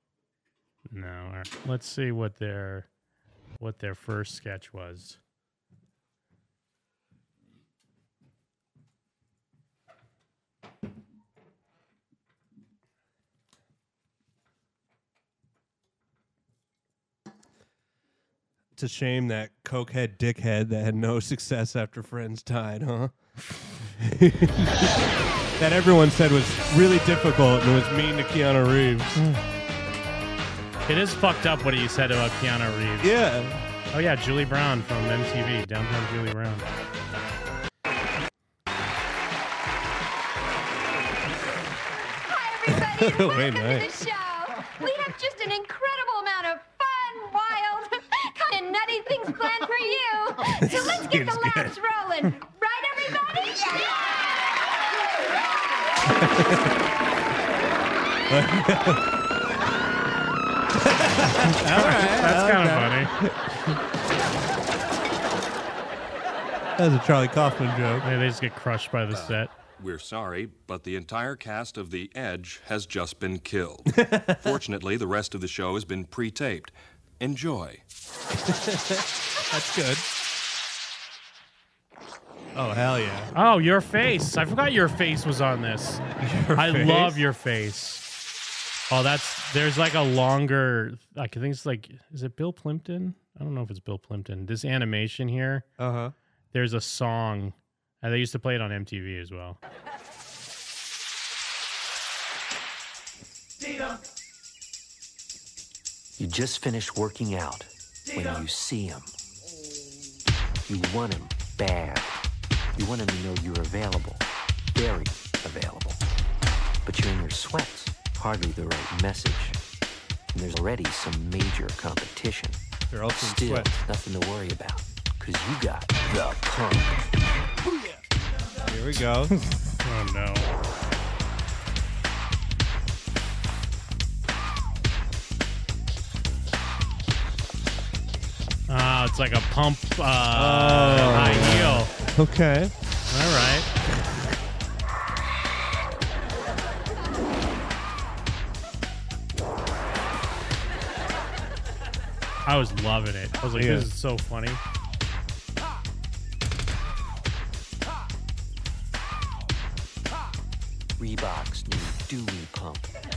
No. all right. Let's see what their what their first sketch was. It's a shame that cokehead dickhead that had no success after Friends died, huh? that everyone said was really difficult and was mean to Keanu Mm. Reeves. It is fucked up what he said about Keanu Reeves. Yeah. Oh yeah, Julie Brown from MTV, downtown Julie Brown. Way nice. the show. We have just an incredible amount of fun, wild, kind of nutty things planned for you. So let's get the Seems good. laughs rolling. Right, everybody? That's kind of funny. That was a Charlie Kaufman joke. Yeah, they just get crushed by the set. We're sorry, but the entire cast of The Edge has just been killed. Fortunately, the rest of the show has been pre taped. Enjoy. That's good. Oh hell yeah! Oh, your face! I forgot your face was on this. I face? love your face. Oh, that's there's like a longer. I think it's like is it Bill Plimpton? I don't know if it's Bill Plimpton. This animation here. Uh huh. There's a song. Uh, they used to play it on MTV as well. You just finished working out when you see him. You want him bad. You want him to know you're available, very available. But you're in your sweats, hardly the right message. And there's already some major competition. They're also in Still, sweats. nothing to worry about, because you got the punk. Here we go. oh no. Ah, it's like a pump uh, high heel. Okay. All right. I was loving it. I was like, Yeah. this is so funny. Reebok's new Dewey pump.